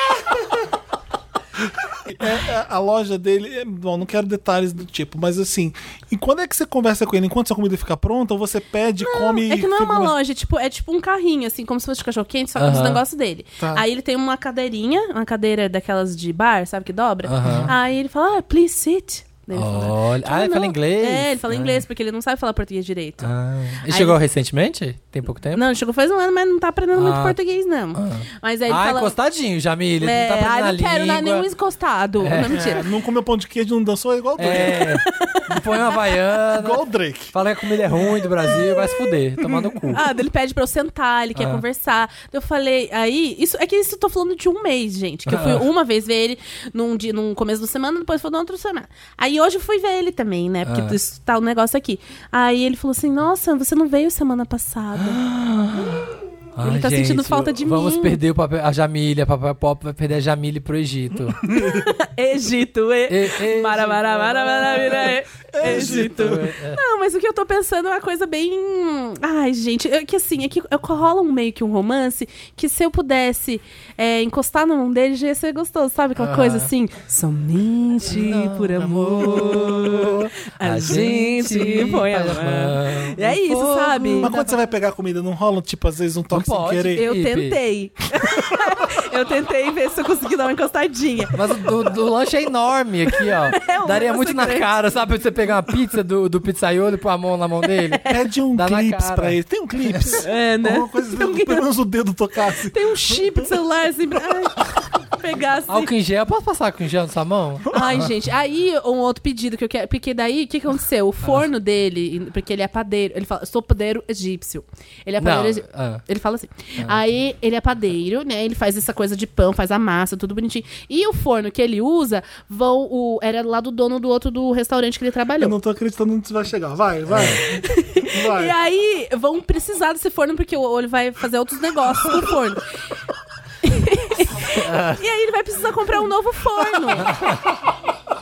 É, a- a loja dele, é- bom, não quero detalhes do tipo, mas assim, e quando é que você conversa com ele? Enquanto sua comida fica pronta, ou você pede, come É que não é uma figura- loja, tipo, é tipo um carrinho, assim, como se fosse de cachorro quente, só que Aham. os negócios dele. Tá. Aí ele tem uma cadeirinha, uma cadeira daquelas de bar, sabe, que dobra. Aham. Aí ele fala, ah, please sit. Daí ele fala, Olha. Ah, ele não. fala inglês. É, ele fala inglês, porque ele não sabe falar português direito. Ah. E Aí- chegou recentemente? Tem pouco tempo? Não, ele chegou faz um ano, mas não tá aprendendo muito É Ah. português, não. Mas aí ele ah, fala... encostadinho, Jamile. É, não tá ah, aprendendo a não quero dar nenhum língua. encostado. Não, mentira. É, não comeu pão de queijo, não dançou, é igual o Drake. É. Não põe uma havaiana. Igual o Drake. Fala que a comida é ruim do Brasil, vai se fuder. Tomar no cu. Ah, daí ele pede pra eu sentar, ele quer Ah. conversar. Eu falei, aí, isso é que isso eu tô falando de um mês, gente. Que eu fui Ah. uma vez ver ele num dia, num começo da semana, depois foi na outra semana. Aí hoje eu fui ver ele também, né? Porque Ah. isso tá o negócio aqui. Aí ele falou assim: nossa, você não veio semana passada. Ai, tá sentindo falta de Vamos mim. perder o papel, a Jamile, a Papai Pop vai perder a Jamile pro Egito. Egito, e. E- e- Mara, mara, mara, mara, mira, e- Egito. Não, mas o que eu tô pensando é uma coisa bem. Ai, gente, é que assim, é que eu rola um meio que um romance que se eu pudesse é, encostar na mão dele já ia ser gostoso, sabe? Aquela coisa assim. Somente por é amor, a gente põe a faz mão. mão. É isso, sabe? Mas quando você vai pegar a comida, não rola, tipo, às vezes um toque sem Não pode. querer? Eu Ipe. tentei. eu tentei ver se eu consegui dar uma encostadinha. Mas o do, do lanche é enorme aqui, ó. É um Daria lanche muito na grande. cara, sabe? Você pegar uma pizza do, do pizzaiolo e pôr a mão na mão dele. Pede um Dá na clips cara. pra ele. Tem um clips? É, né? Alguma coisa, assim, pelo menos o dedo tocasse. Tem um chip de celular assim pra ai, pegar assim. Álcool em gel, posso passar álcool em gel na sua mão? Ai, gente, aí um outro pedido que eu quero. Porque daí, o que que Ah. aconteceu? O forno dele, porque ele é padeiro, ele fala, sou padeiro egípcio. Ele é padeiro Não, egípcio. ah. Ele fala assim. Aí ele é padeiro, né? Ele faz essa coisa de pão, faz a massa, tudo bonitinho. E o forno que ele usa, vão. O, era lá do dono do outro do restaurante que ele trabalhou. Eu não tô acreditando onde isso vai chegar. Vai, vai. Vai. É. E aí vão precisar desse forno porque o ele vai fazer outros negócios com o forno. e aí ele vai precisar comprar um novo forno.